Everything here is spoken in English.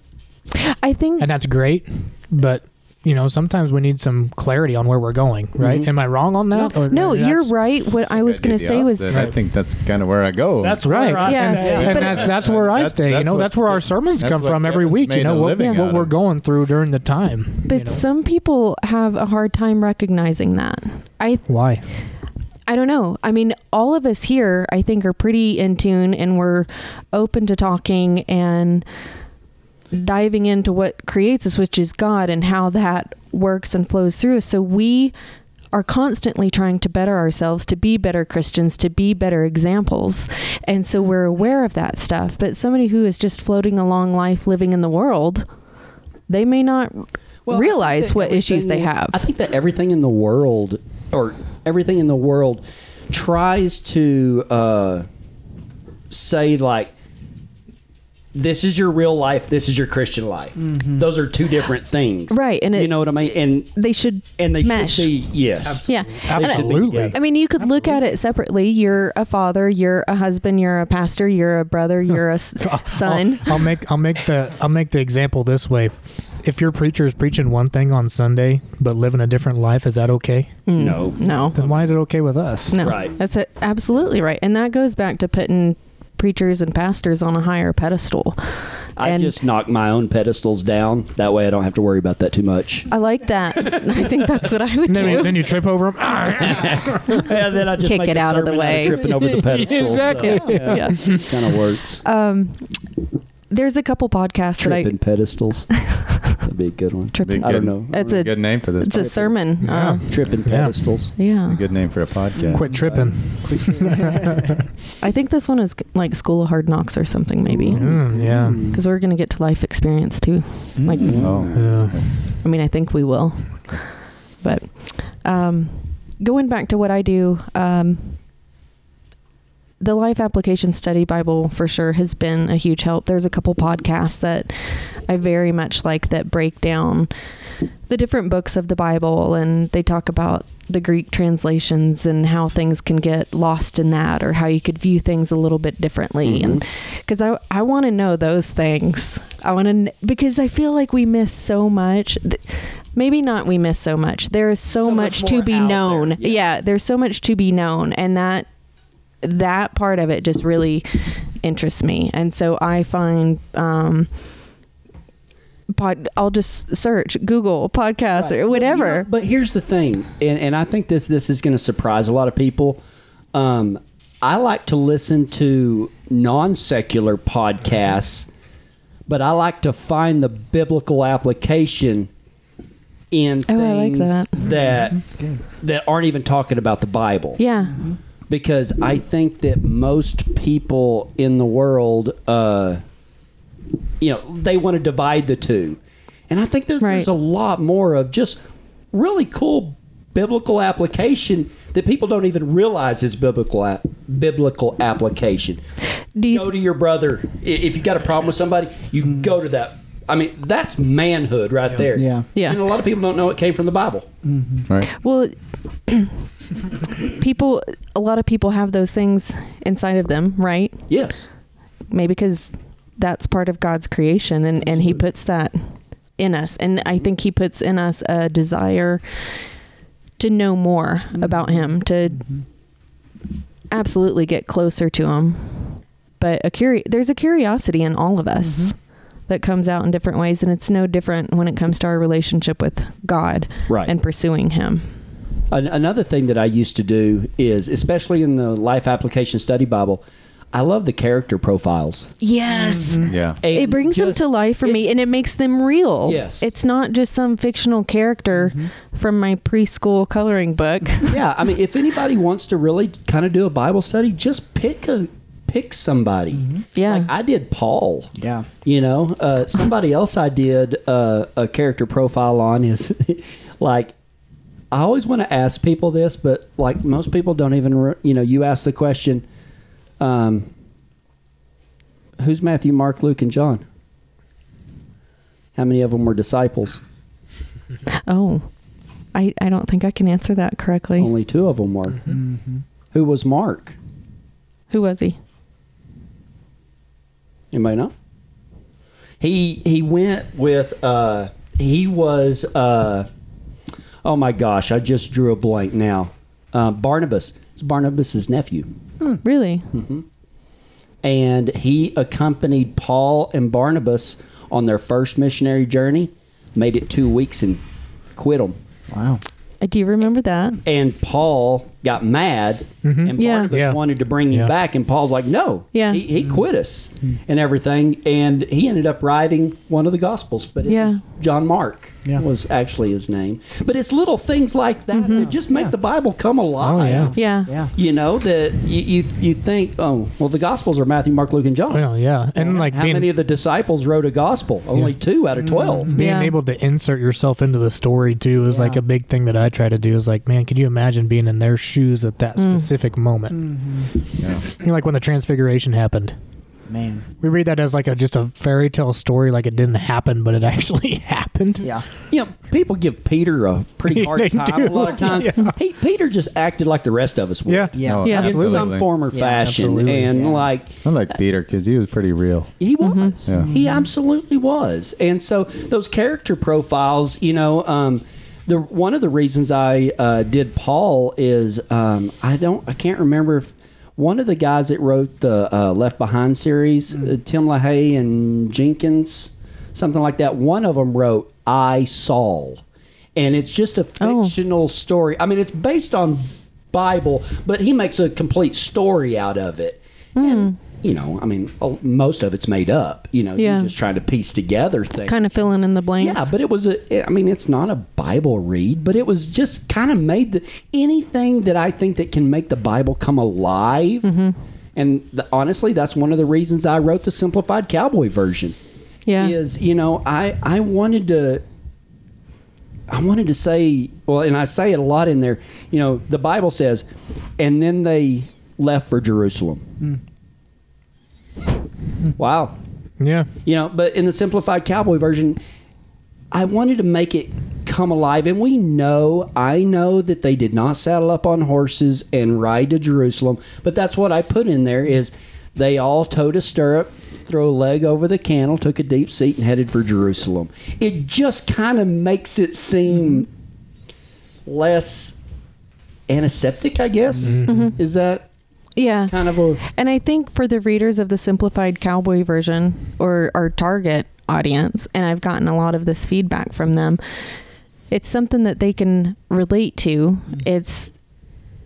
I think and that's great. But you know, sometimes we need some clarity on where we're going, right? Mhm. Am I wrong on that? Or- no, or you're that's- right. What I was did going to the say was opposite. I think that's kind of where I go. That's right. where I Yeah. stay. Yeah. And But- that's that's where I That's- stay. you that's know, what- that's where our sermons that's come what from every Kevin's week. You made know a what, living what out we're of. going through during the time. but you know? some people have a hard time recognizing that. I why? I don't know. I mean, all of us here, I think, are pretty in tune and we're open to talking and diving into what creates us, which is God, and how that works and flows through us. So we are constantly trying to better ourselves, to be better Christians, to be better examples. And so we're aware of that stuff. But somebody who is just floating along life, living in the world, they may not Well, I think realize that what issues they everything- have. I think that everything in the world, or everything in the world, tries to uh, say like this is your real life, this is your Christian life. Those are two different things. Right, and it- you know what I mean? And They should and they mesh. should be yes. Yeah. And I- Absolutely. together. I mean, you could look at it separately. You're a father, you're a husband, you're a pastor, you're a brother, you're a s- Oh. son. I'll, I'll make I'll make the I'll make the example this way. If your preacher is preaching one thing on Sunday but living a different life, is that okay? Mm. No. mm-hmm. No, Then why is it okay with us? no. Right. That's a, absolutely right. And that goes back to putting preachers and pastors on a higher pedestal. I and just knock my own pedestals down. That way I don't have to worry about that too much. I like that. I think that's what I would Then, you- do. then you trip over them. and then I just Kick make it a out of the sermon way. tripping over the pedestal. Exactly. Yeah. kind of works. Um, there's a couple podcasts that I tripping pedestals. That'd be a good one. tripping. I don't know. It's a Good name for this. it's a sermon. Yeah. Um, Tripping Yeah. pedestals. yeah. Good name for a podcast. Quit tripping. I think this one is like School of Hard Knocks or something maybe. Mm, yeah. Because we're gonna get to life experience too. Like Oh, Yeah. I mean, I think we will. But um, going back to what I do, um, the Life Application Study Bible for sure has been a huge help. There's a couple podcasts that I very much like that break down the different books of the Bible and they talk about the Greek translations and how things can get lost in that or how you could view things a little bit differently Mm-hmm. and because I, I want to know those things I want to because I feel like we miss so much Th- maybe not we miss so much there is so, So much, much to more be out known there, yeah. yeah there's so much to be known and that that part of it just really interests me and so i find um pod i'll just search google podcast or You know, whatever but here's the thing, and, and I think this this is going to surprise a lot of people. Um, I like to listen to non secular podcasts, but I like to find the biblical application in Oh, I like things that. that that aren't even talking about the Bible yeah because I think that most people in the world, uh, you know, they want to divide the two, and I think there's, Right. there's a lot more of just really cool biblical application that people don't even realize is biblical ap- biblical application. Do you- go to your brother I- if you got a problem with somebody, you go to that. I mean, that's manhood right there. Yeah. Yeah. And a lot of people don't know it came from the Bible. right. Well, people, a lot of people have those things inside of them, right? Yes. Maybe because that's part of God's creation and, and He puts that in us. And I think He puts in us a desire to know more about Him, to absolutely get closer to Him. But a curi- there's a curiosity in all of us. That comes out in different ways, and it's no different when it comes to our relationship with God Right. and pursuing Him. An- another thing that I used to do is, especially in the Life Application Study Bible, I love the character profiles. Yes. Yeah. And It brings them just- to life for it- me and it makes them real. Yes. Mm-hmm. It's not just some fictional character from my preschool coloring book. Yeah, I mean, if anybody wants to really kind of do a Bible study, just pick a pick somebody. Yeah. like I did Paul. Yeah. you know, uh, somebody else I did uh, a character profile on is like. I always want to ask people this, but like most people don't even, re- you know, you ask the question, um, who's Matthew, Mark, Luke, and John? How many of them were disciples? oh. I, I don't think I can answer that correctly. Only two of them were. Who was Mark? Who was he? Anybody know? He he went with uh he was uh oh my gosh, I just drew a blank now. Uh, Barnabas. It's Barnabas's nephew. Really? Hmm. And he accompanied Paul and Barnabas on their first missionary journey, made it two weeks and quit them. Wow. I Uh, do remember that. And Paul got mad, and Yeah. Barnabas Mm-hmm. Yeah. wanted to bring him Yeah. Mm-hmm. back, and Paul's like, "No, Yeah. he, he quit us and everything." And he ended up writing one of the Gospels, but it Yeah. was John Mark Yeah. was actually his name. But it's little things like that that just make the Bible come alive. Mm-hmm. Oh, yeah. Yeah. Yeah. You know that you, you you think, oh, well, the Gospels are Matthew, Mark, Luke, and John. Well, yeah. And like How being, many of the disciples wrote a gospel? Only Yeah. Mm-hmm. two out of twelve. being Yeah. able to insert yourself into the story too is like Yeah. a big thing that I try to do. Is like, man, could you imagine being in Mm. their shoes at that specific moment? Yeah. You know, like when the transfiguration happened. man. We read that as like a just a fairy tale story, like it didn't happen, but it actually happened. Yeah. you know, people give Peter a pretty They hard time a do. lot of times. Yeah. He, Peter just acted like the rest of us would. Yeah. Yeah. No, Yeah. In absolutely. some form or Yeah, fashion. absolutely, and yeah. like I like Peter because he was pretty real. he Mm-hmm. was. Yeah. He absolutely was. And so those character profiles, you know, um, the one of the reasons I uh, did Paul is um, I don't I can't remember if one of the guys that wrote the uh, Left Behind series, uh, Tim LaHaye and Jenkins, something like that. One of them wrote I Saul, and it's just a Oh. fictional story. I mean, it's based on Bible, but he makes a complete story out of it. And, you know, I mean, oh, most of it's made up. You know, Yeah. you're just trying to piece together things. Kind of filling in the blanks. Yeah, but it was a. I mean, it's not a Bible read, but it was just kind of made the anything that I think that can make the Bible come alive. Mm-hmm. And the, honestly, that's one of the reasons I wrote the simplified cowboy version. Yeah. is you know I I wanted to. I wanted to say well, and I say it a lot in there. You know, the Bible says, and then they left for Jerusalem. Wow, Yeah. you know but in the simplified cowboy version i wanted to make it come alive and we know i know that they did not saddle up on horses and ride to jerusalem but that's what i put in there is they all towed a stirrup threw a leg over the candle took a deep seat and headed for jerusalem it just kind of makes it seem less antiseptic i guess is that yeah. kind of a And I think for the readers of the simplified cowboy version or our target audience, and I've gotten a lot of this feedback from them, it's something that they can relate to. Mm-hmm. It's